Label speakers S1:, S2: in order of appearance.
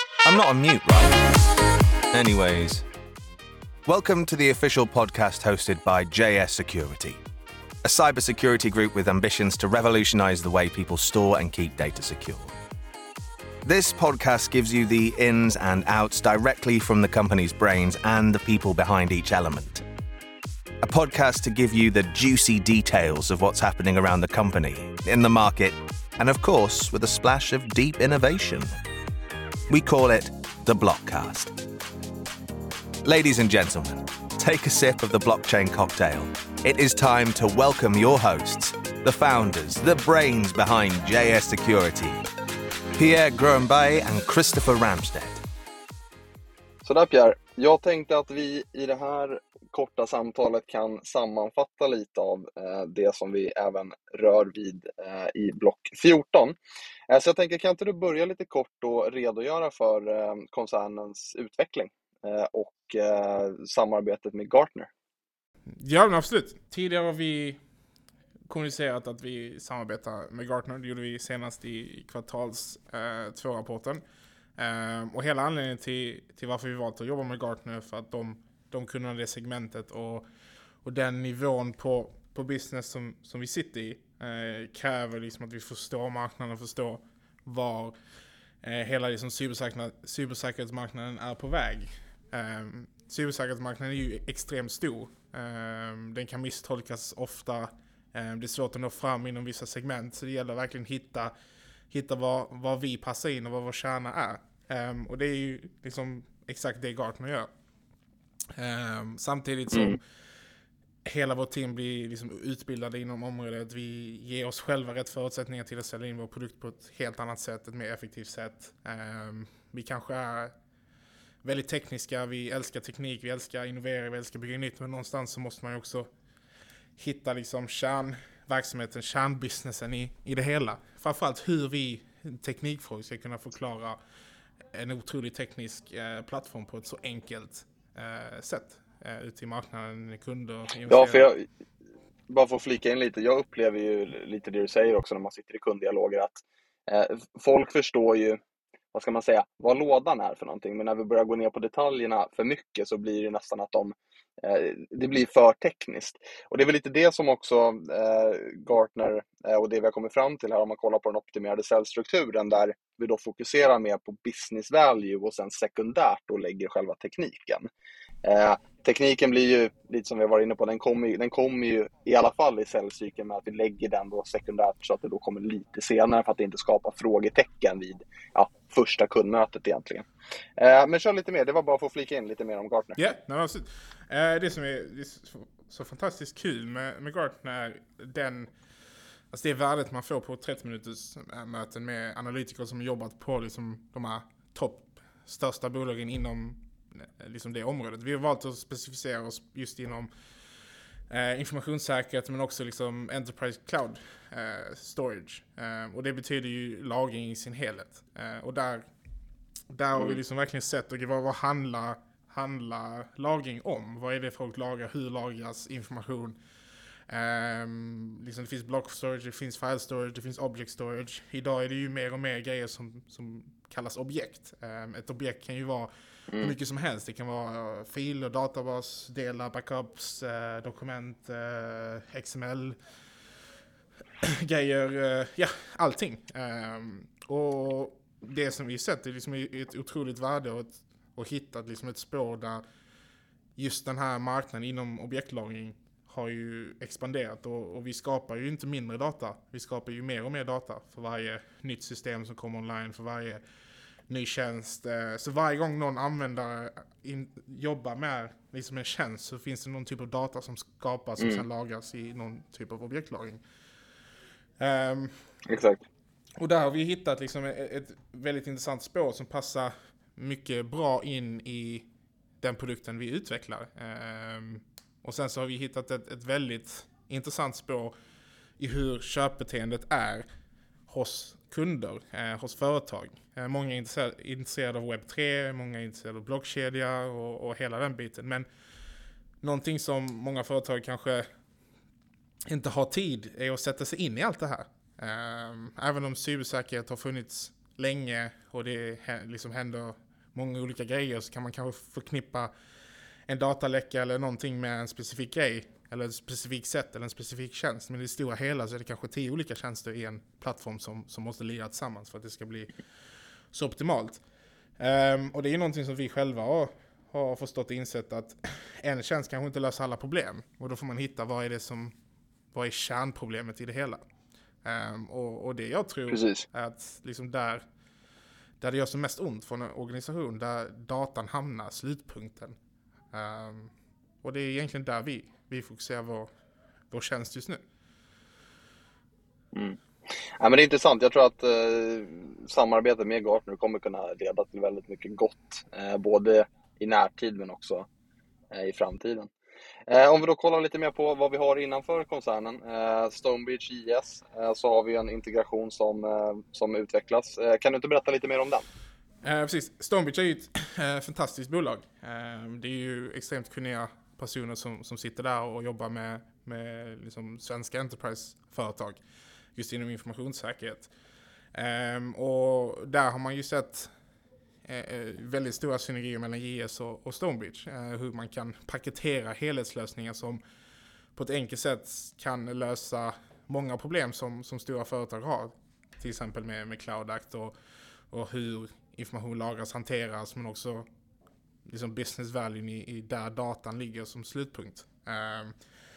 S1: I'm not on mute, right? Anyways, welcome to the official podcast hosted by JS Security, a cybersecurity group with ambitions to revolutionize the way people store and keep data secure. This podcast gives you the ins and outs directly from the company's brains and the people behind each element. A podcast to give you the juicy details of what's happening around the company, in the market, and of course, with a splash of deep innovation. We call it the Blockcast. Ladies and gentlemen, take a sip of the blockchain cocktail. It is time to welcome your hosts, the founders, the brains behind JS Security, Pierre Grönberg and Christopher Ramstead.
S2: Sådär Pierre, jag tänkte att vi i det här korta samtalet kan sammanfatta lite av eh, det som vi även rör vid eh, i block 14. Eh, så jag tänker, kan inte du börja lite kort och redogöra för koncernens utveckling och samarbetet med Gartner?
S3: Ja, men absolut. Tidigare har vi kommunicerat att vi samarbetar med Gartner. Det gjorde vi senast i kvartals eh, två-rapporten. Um, och hela anledningen till, till varför vi valt att jobba med Gartner för att de, de kunde det segmentet och, och den nivån på, på business som, som vi sitter i eh, kräver liksom att vi förstår marknaden och förstår var eh, hela liksom cybersäkerhetsmarknaden är på väg. Eh, cybersäkerhetsmarknaden är ju extremt stor. Eh, den kan misstolkas ofta ehm, det är svårt att nå fram inom vissa segment, så det gäller verkligen hitta, hitta var, var vi passar in och vad vår kärna är. Um, och det är ju liksom exakt det Gartner gör. Um, samtidigt som mm. hela vårt team blir liksom utbildade inom området. Vi ger oss själva rätt förutsättningar till att sälja in vår produkt på ett helt annat sätt, ett mer effektivt sätt. Um, vi kanske är väldigt tekniska, vi älskar teknik, vi älskar innovera, vi älskar bygga nytt, men någonstans så måste man ju också hitta liksom kärnverksamheten, kärnbusinessen i, i det hela. Framförallt hur vi teknikfrågor ska kunna förklara en otroligt teknisk eh, plattform på ett så enkelt eh, sätt eh, ute i marknaden, kunder,
S2: Ja, för jag, bara för att flika in lite, jag upplever ju lite det du säger också när man sitter i kunddialoger att eh, folk förstår ju vad ska man säga, vad lådan är för någonting. Men när vi börjar gå ner på detaljerna för mycket så blir det nästan att de Eh, det blir för tekniskt. Och det är väl lite det som också eh, Gartner eh, och det vi har kommit fram till här om man kollar på den optimerade säljstrukturen där vi då fokuserar mer på business value och sen sekundärt då lägger själva tekniken. Eh, Tekniken blir ju, lite som vi var varit inne på, den kommer, ju, den kommer ju i alla fall i säljcykeln med att vi lägger den då sekundärt så att det då kommer lite senare för att det inte skapa frågetecken vid ja, första kundmötet egentligen. Eh, men kör lite mer, det var bara för att flika in lite mer om Gartner.
S3: Ja, yeah, absolut. Eh, det som är, det är så, så, fantastiskt kul med, med Gartner är den Alltså det värdet man får på 30 minuters möten med analytiker som jobbat på liksom de här topp största bolagen inom liksom det området. Vi har valt att specificera oss just inom eh, informationssäkerhet men också liksom Enterprise Cloud eh, Storage. Eh, och det betyder ju lagring i sin helhet. och där, där har vi mm. liksom verkligen sett, okay, vad, vad handlar, handlar lagring om? Vad är det folk lagrar? Hur lagras information? Um, liksom det finns block storage, det finns file storage, det finns object storage. Idag är det ju mer och mer grejer som, som kallas objekt. Um, ett objekt kan ju vara mm. hur mycket som helst. Det kan vara filer, databas, delar, backups, eh, dokument, eh, XML, grejer, eh, ja, allting. Ehm, och det som vi sett är liksom ett otroligt värde och, ett, och hittat liksom ett spår där just den här marknaden inom objektlagring har ju expanderat och, och, vi skapar ju inte mindre data. Vi skapar ju mer och mer data för varje nytt system som kommer online, för varje ny tjänst. Eh, så varje gång någon användare in, jobbar med liksom en tjänst så finns det någon typ av data som skapas mm. och sen lagras i någon typ av objektlagring.
S2: Um, Exakt.
S3: Och där har vi hittat liksom ett, ett väldigt intressant spår som passar mycket bra in i den produkten vi utvecklar. Um, och sen så har vi hittat ett, ett väldigt intressant spår i hur köpbeteendet är hos kunder, eh, hos företag. Eh, många är intresserade, intresserade av webb 3, många är intresserade av blockkedja och, och hela den biten. Men någonting som många företag kanske inte har tid är att sätta sig in i allt det här. Eh, även om cybersäkerhet har funnits länge och det liksom händer många olika grejer så kan man kanske förknippa en dataläcka eller någonting med en specifik grej eller ett specifikt sätt eller en specifik tjänst. Men i det stora hela så är det kanske tio olika tjänster i en plattform som, som måste lira tillsammans för att det ska bli så optimalt. Um, och det är någonting som vi själva har, har förstått och insett att en tjänst kanske inte löser alla problem. Och då får man hitta vad är det som, vad är kärnproblemet i det hela. Um, och, och, det jag tror
S2: Precis.
S3: är att liksom där, där det gör som mest ont för en organisation, där datan hamnar, slutpunkten. Um, och det är egentligen där vi, vi fokuserar vår, vår tjänst just nu.
S2: Mm. Ja, men det är intressant. Jag tror att eh, samarbetet med Gartner kommer kunna leda till väldigt mycket gott, eh, både i närtid men också eh, i framtiden. Eh, om vi då kollar lite mer på vad vi har innanför koncernen, eh, Stonebridge IS, eh, så har vi en integration som, som utvecklas. kan du inte berätta lite mer om den?
S3: Eh, precis. Stonebridge är ju ett eh, fantastiskt bolag. Eh, det är ju extremt kunniga personer som, som sitter där och jobbar med, med liksom svenska enterprise-företag just inom informationssäkerhet. Um, och där har man ju sett uh, väldigt stora synergier mellan JS och, och Stonebridge. Uh, hur man kan paketera helhetslösningar som på ett enkelt sätt kan lösa många problem som, som stora företag har. Till exempel med, med Cloud Act och, och hur information lagras, hanteras, men också liksom business value i, i där datan ligger som slutpunkt. Um,